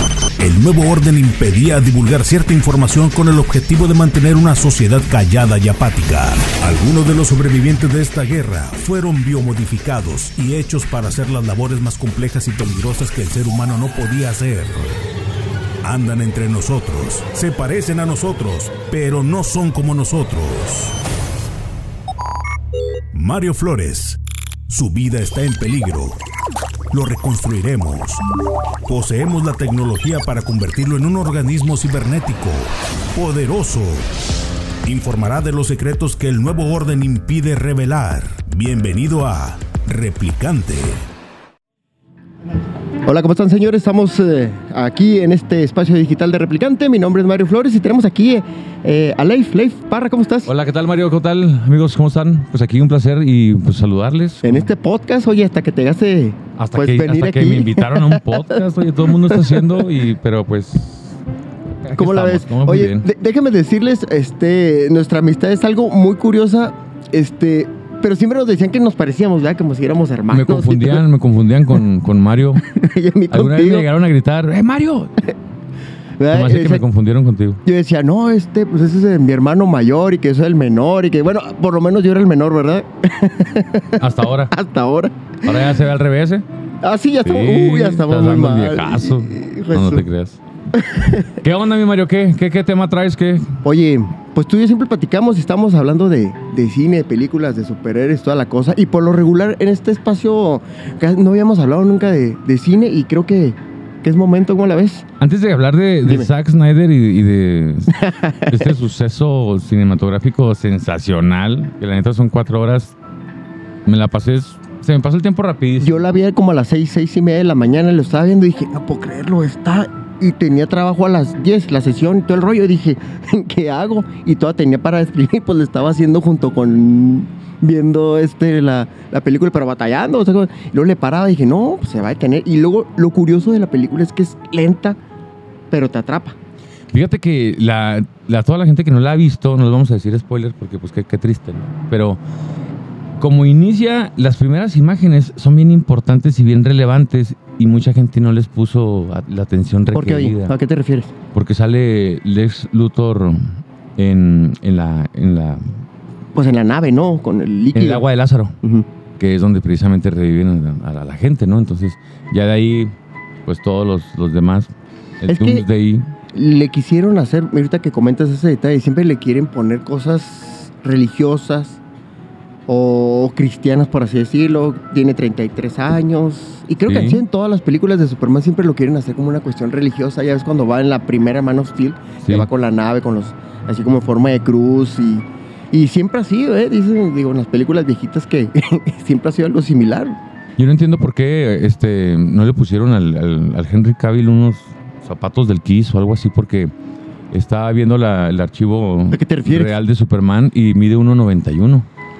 el nuevo orden impedía divulgar cierta información con el objetivo de mantener una sociedad callada y apática. Algunos de los sobrevivientes de esta guerra fueron biomodificados y hechos para hacer las labores más complejas y peligrosas que el ser humano no podía hacer. Andan entre nosotros, se parecen a nosotros, pero no son como nosotros. Mario Flores, su vida está en peligro lo reconstruiremos. Poseemos la tecnología para convertirlo en un organismo cibernético, poderoso. Informará de los secretos que el nuevo orden impide revelar. Bienvenido a Replicante. Hola, ¿cómo están señores? Estamos eh, aquí en este espacio digital de Replicante. Mi nombre es Mario Flores y tenemos aquí eh, a Leif. Leif Parra, ¿cómo estás? Hola, ¿qué tal Mario? ¿Qué tal amigos? ¿Cómo están? Pues aquí un placer y pues saludarles. En este podcast, oye, hasta que te hagas hasta pues, que, venir hasta que me invitaron a un podcast, oye, todo el mundo está haciendo y pero pues ¿Cómo la ves? Oye, déjame decirles, este, nuestra amistad es algo muy curiosa. Este, pero siempre nos decían que nos parecíamos, ¿verdad? Como si éramos hermanos. Me confundían, me confundían con, con Mario. Alguna vez me llegaron a gritar, ¡eh, Mario! Además que me confundieron contigo. Yo decía, no, este, pues ese es mi hermano mayor y que soy el menor y que, bueno, por lo menos yo era el menor, ¿verdad? Hasta ahora. Hasta ahora. Ahora ya se ve al revés, ¿eh? Ah, sí, ya estamos, sí, ya estamos muy mal. viejazo. No, no te creas. ¿Qué onda, mi Mario? ¿Qué, qué, qué tema traes? ¿Qué? Oye, pues tú y yo siempre platicamos y estamos hablando de, de, cine, de películas, de superhéroes, toda la cosa. Y por lo regular, en este espacio no habíamos hablado nunca de, de cine y creo que, que, es momento, ¿cómo la ves? Antes de hablar de, de Zack Snyder y, de este suceso cinematográfico sensacional, que la neta son cuatro horas, me la pasé se me pasó el tiempo rapidísimo. Yo la vi como a las seis, seis y media de la mañana, lo estaba viendo y dije, no puedo creerlo, está y tenía trabajo a las 10, la sesión y todo el rollo. Dije, ¿qué hago? Y toda tenía para escribir, pues lo estaba haciendo junto con viendo este la, la película, pero batallando. O sea, luego le paraba y dije, no, pues se va a detener. Y luego lo curioso de la película es que es lenta, pero te atrapa. Fíjate que la, la, toda la gente que no la ha visto, no les vamos a decir spoilers porque pues qué, qué triste, ¿no? Pero como inicia, las primeras imágenes son bien importantes y bien relevantes y mucha gente no les puso la atención requerida. ¿Por qué, ¿A qué te refieres? Porque sale Lex Luthor en, en, la, en la... Pues en la nave, ¿no? Con el líquido. En el agua de Lázaro, que es donde precisamente reviven a, la gente, ¿no? Entonces, ya de ahí, pues todos los, los demás, el es ahí... Le quisieron hacer, ahorita que comentas ese detalle, siempre le quieren poner cosas religiosas, o cristianas, por así decirlo. Tiene 33 años. Y creo que en todas las películas de Superman siempre lo quieren hacer como una cuestión religiosa. Ya ves cuando va en la primera Man of Steel, que va con la nave, con los así como en forma de cruz y, y siempre ha sido, ¿eh? Dicen, digo, en las películas viejitas que siempre ha sido algo similar. Yo no entiendo por qué este, no le pusieron al, al, Henry Cavill unos zapatos del Kiss o algo así, porque estaba viendo la, el archivo real de Superman y mide 1.91